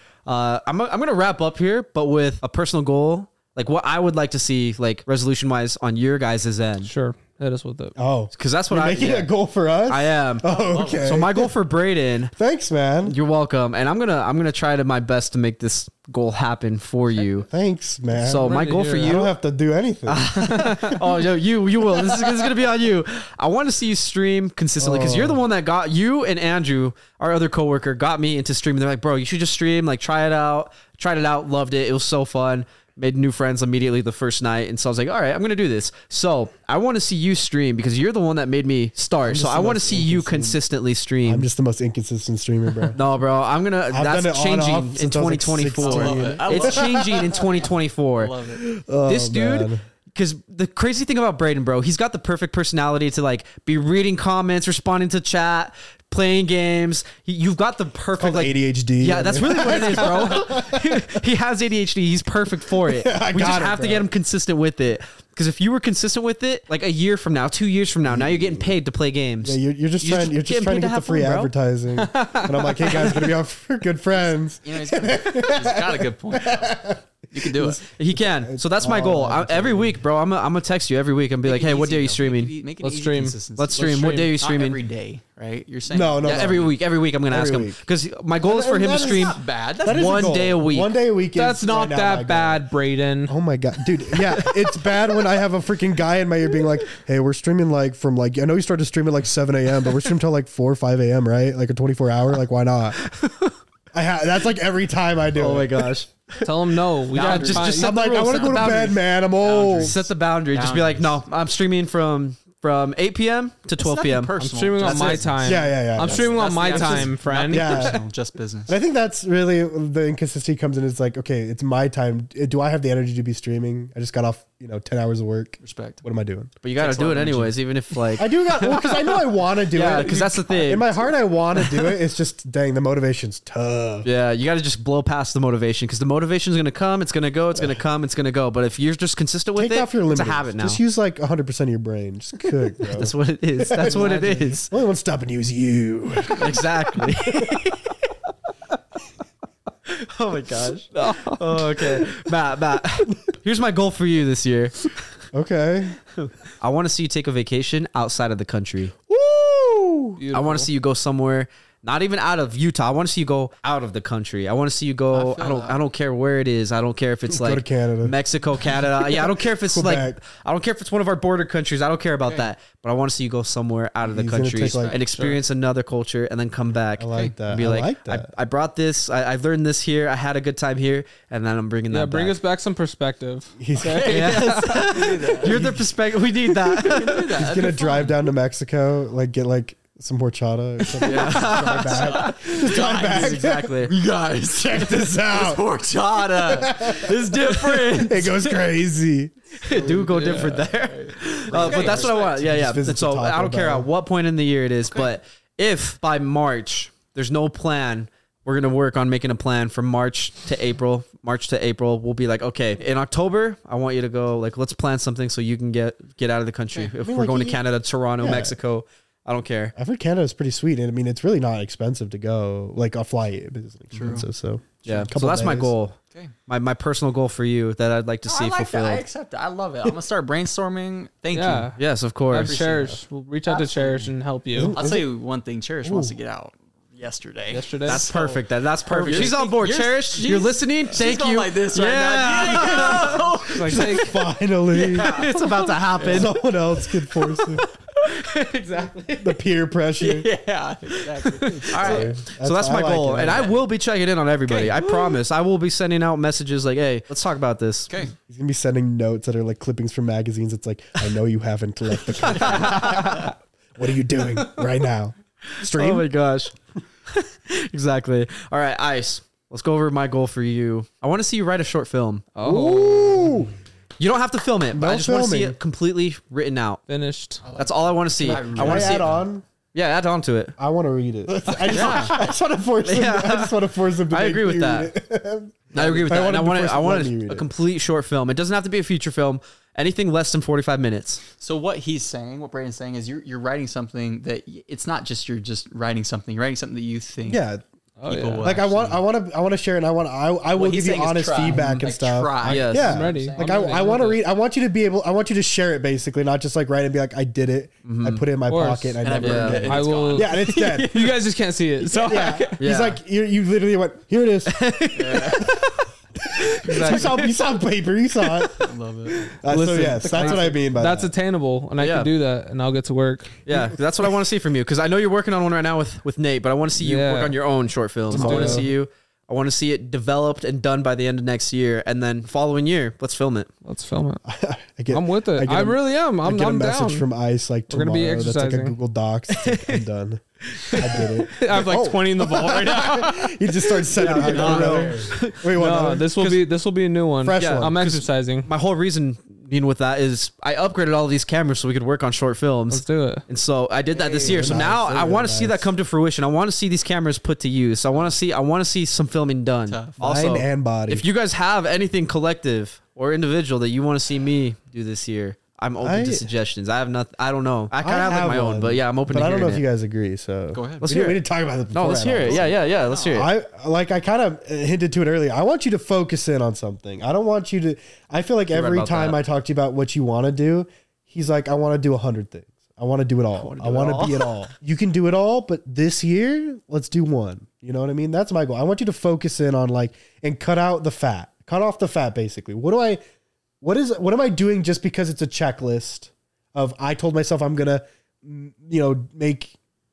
Uh, I'm, I'm gonna wrap up here, but with a personal goal, like what I would like to see, like resolution wise, on your guys' end, Sure, hit us with it. Oh, because that's what you're I making yeah, a goal for us. I am. Oh, okay. So my goal for Braden, Thanks, man. you're welcome, and I'm gonna I'm gonna try to my best to make this goal happen for you. Thanks, man. So my ready to goal for hear it. I you don't have to do anything. oh, yo, you, you will. This is, this is gonna be on you. I want to see you stream consistently because Oh. you're the one that got you and Andrew, our other coworker, got me into streaming. They're like, bro, you should just stream. Like, try it out. Tried it out. Loved it. It was so fun. Made new friends immediately the first night, and so I was like, all right, I'm gonna do this. So I want to see you stream because you're the one that made me start. So I want to see you consistently stream. I'm just the most inconsistent streamer, bro. No, bro. I'm gonna. done it that's on changing off in since I was, like, 2024. 16. I love it. I it's love changing in 2024. love it. this dude. Oh, man. Because the crazy thing about Braden, bro, he's got the perfect personality to like be reading comments, responding to chat, playing games. He- You've got the perfect called like ADHD. Yeah, that's really what it is, bro. he has ADHD. He's perfect for it. I we just got it, have to bro. get him consistent with it. Because if you were consistent with it, like a year from now, two years from now, now you're getting paid to play games. Yeah, you're, you're just trying. You're just getting trying paid to get the have free fun, bro. advertising, and I'm like, "Hey guys, gonna be on for good friends." You know, he's got, he's got a good point. You can do it. He can. So that's my goal. I, every week, bro, I'm gonna I'm gonna text you every week and be like, Make hey, it what easy, day are you though. streaming? Make it e- make it Let's easy stream. consistency. Let's stream. What stream. day are you Not streaming? every day, right? You're saying No, no, yeah, no. every week. Every week, I'm gonna ask Every him week. because my goal is for him to That is stream. not bad. That That's is One goal. day a week. One day a week. is That's right not now my that goal. bad, Braden. Oh my god, dude. Yeah, it's bad when I have a freaking guy in my ear being like, "Hey, we're streaming like from like I know you started streaming like seven a.m., but we're streaming till like four or five a.m. Right? Like a twenty-four hour. Like why not?" I ha- that's like every time I do. Oh it. my gosh! Tell him no. We Nah, got just- just I'm like, I want to go to bed, man. I'm old. Set the boundary. Just be like, no, I'm streaming from from 8 p.m. to 12 nothing p.m. I'm personal. streaming on That's my it. time. Yeah, yeah, yeah. I'm That's- streaming on That's my the- time, just friend. nothing Yeah. personal, just business. And I think that's really the inconsistency comes in. It's like, okay, it's my time. Eh, Do I have the energy to be streaming? I just got off, you know, ten hours of work. Respect. What am I doing? But you gotta Takes a do lot it of energy. anyways, even if like I do got because I know I want to do yeah, it. because that's the in thing. my heart, I want to do it. It's just, dang, the motivation's tough. Yeah, you got to just blow past the motivation because the motivation's gonna come, it's gonna go, it's gonna come, it's gonna go. But if you're just consistent with Take it, off your it's limits. a habit now. Just use like 100% of your brain. Just cook, bro. That's what it is. That's what it is. only one stopping you is you. Exactly. oh my gosh. Oh, okay. Matt, Matt, here's my goal for you this year. Okay. I want to see you take a vacation outside of the country. Beautiful. I want to see you go somewhere Not even out of Utah. I want to see you go out of the country. I want to see you go. I I, feel don't. that. I don't care where it is. I don't care if it's Go like to Canada. Mexico, Canada. Yeah, I don't care if it's like. Quebec. I don't care if it's one of our border countries. I don't care about that. But I want to see you go somewhere out of the He's gonna country take, like- and experience another culture and then come back. I like that. And be I like, like that. I, I brought this. I, I learned this here. I had a good time here, and then I'm bringing Yeah, that. bring back. us back some perspective. He's, Yes. You're the perspective. We need that. he's gonna drive down to Mexico, like get like some horchata or something. drive back. Just drive back. exactly. You guys, check this out. horchata is different. It goes crazy. It do go different there. Uh, but that's what I want. Yeah, yeah. Just visit so the I Taco don't care Bell. at what point in the year it is, but if by March there's no plan, we're gonna work on making a plan from March to April. March to April, we'll be like, okay, in October, I want you to go. Like, let's plan something so you can get get out of the country. If mean, we're like, going to you- Canada, Toronto, yeah. Mexico, I don't care. I've heard Canada is pretty sweet, and I mean it's really not expensive to go. Like a flight is expensive, so Yeah. So Couple that's my days. goal. Okay. My my personal goal for you that I'd like to see I like that. fulfilled. I accept it. I love it. I'm gonna start brainstorming. Thank Yeah. you. Yes, of Have course. Cherish. We'll reach out to Cherish and help you. I'll tell you one thing. Cherish wants to get out yesterday. Yesterday. That's perfect. That, that's perfect. You're She's on board. thinking- you're- Cherish, you're she's- listening. Thank going you. like this right now. It's like, take, finally it's about to happen. someone else can force it. exactly the peer pressure. yeah, exactly. All right. so that's my I like goal, it. and I will be checking in on everybody. Okay. I promise. I will be sending out messages like, "Hey, let's talk about this." Okay. He's gonna be sending notes that are like clippings from magazines. It's like, I know you haven't left the country. what are you doing right now? Oh Stream. my gosh. exactly. All right, Ice. Let's go over my goal for you. I want to see you write a short film. Oh. Ooh, You don't have to film it, but No I just want to see filming. it completely written out. finished. That's all I want to see. I, Can I want I to see. It. add on. Yeah, add on to it. I want to read it. I just, Yeah. I just want to force him. Yeah. I just want to force him. To I make agree with you that. read it. I agree with I that. And wanted I the want person I to want let me read a it. complete short film. It doesn't have to be a feature film. Anything less than 45 minutes. So what he's saying, what Brandon's saying, is you're you're writing something that y- it's not just you're just writing something. You're writing something that you think. yeah. Oh, People yeah. will- Like I want, I want to, I want to share, and I want, I, I will What he's give you saying is honest try. feedback and Like, stuff. Try. Yes. Yeah, I'm ready. Like I, I'm ready. I want to read. I want you to be able. I want you to share it basically, not just like write and be like, I did it. I put it in my course. pocket. And And I I never. burned Yeah. it. And I it's gone. will. Yeah, and it's dead. You guys just can't see it. So Yeah. Yeah. He's like, you you literally went, here it is. you, saw, you saw paper, you saw it. I love it. Uh, so, Listen, yes, that's what I mean by that's that. attainable, and I Yeah. can do that, and I'll get to work. Yeah, that's what I want to see from you because I know you're working on one right now with with Nate, but I want to see you Yeah. work on your own short films. I want to Tomorrow. see you. I want to see it developed and done by the end of next year, and then following year, let's film it. Let's film it. I get, I'm with it. get I, a- really am. I I'm, get I'm a message down. from ICE like We're tomorrow. gonna be That's like a exercising. Google Docs. It's like, I'm done. I did it. I have like 20 in the vault right now. He just starts sending out another. Wait, what? no, another? this will be this will be a new one. Fresh yeah, one. I'm 'Cause- exercising. My whole reason being with that is I upgraded all these cameras so we could work on short films. Let's do it. And so I did that this year. So nice. now Very I want to see nice. that come to fruition. I want to see these cameras put to use. I want to see. I want to see some filming done. Also, Mind and body. if you guys have anything collective or individual that you want to see me do this year, I'm open to I- suggestions. I have nothing. I don't know. I I kind of have, like my one, own, but yeah, I'm open. But to I don't know hearing it. if you guys agree. So Go ahead. Let's We didn't- hear We it. didn't talk about it. No, before let's at hear all. it. Yeah, yeah, yeah. Let's hear it. I like I kind of hinted to it earlier. I want you to focus in on something. I don't want you to. I feel like every about time that. I talk to you about what you want to do, he's like, I want to do a hundred things. I want to do it all. I want to be it all. You can do it all, but this year, let's do one. You know what I mean? That's my goal. I want you to focus in on like and cut out the fat. Cut off the fat basically. What do I what is what am I doing just because it's a checklist of I told myself I'm going to you know, make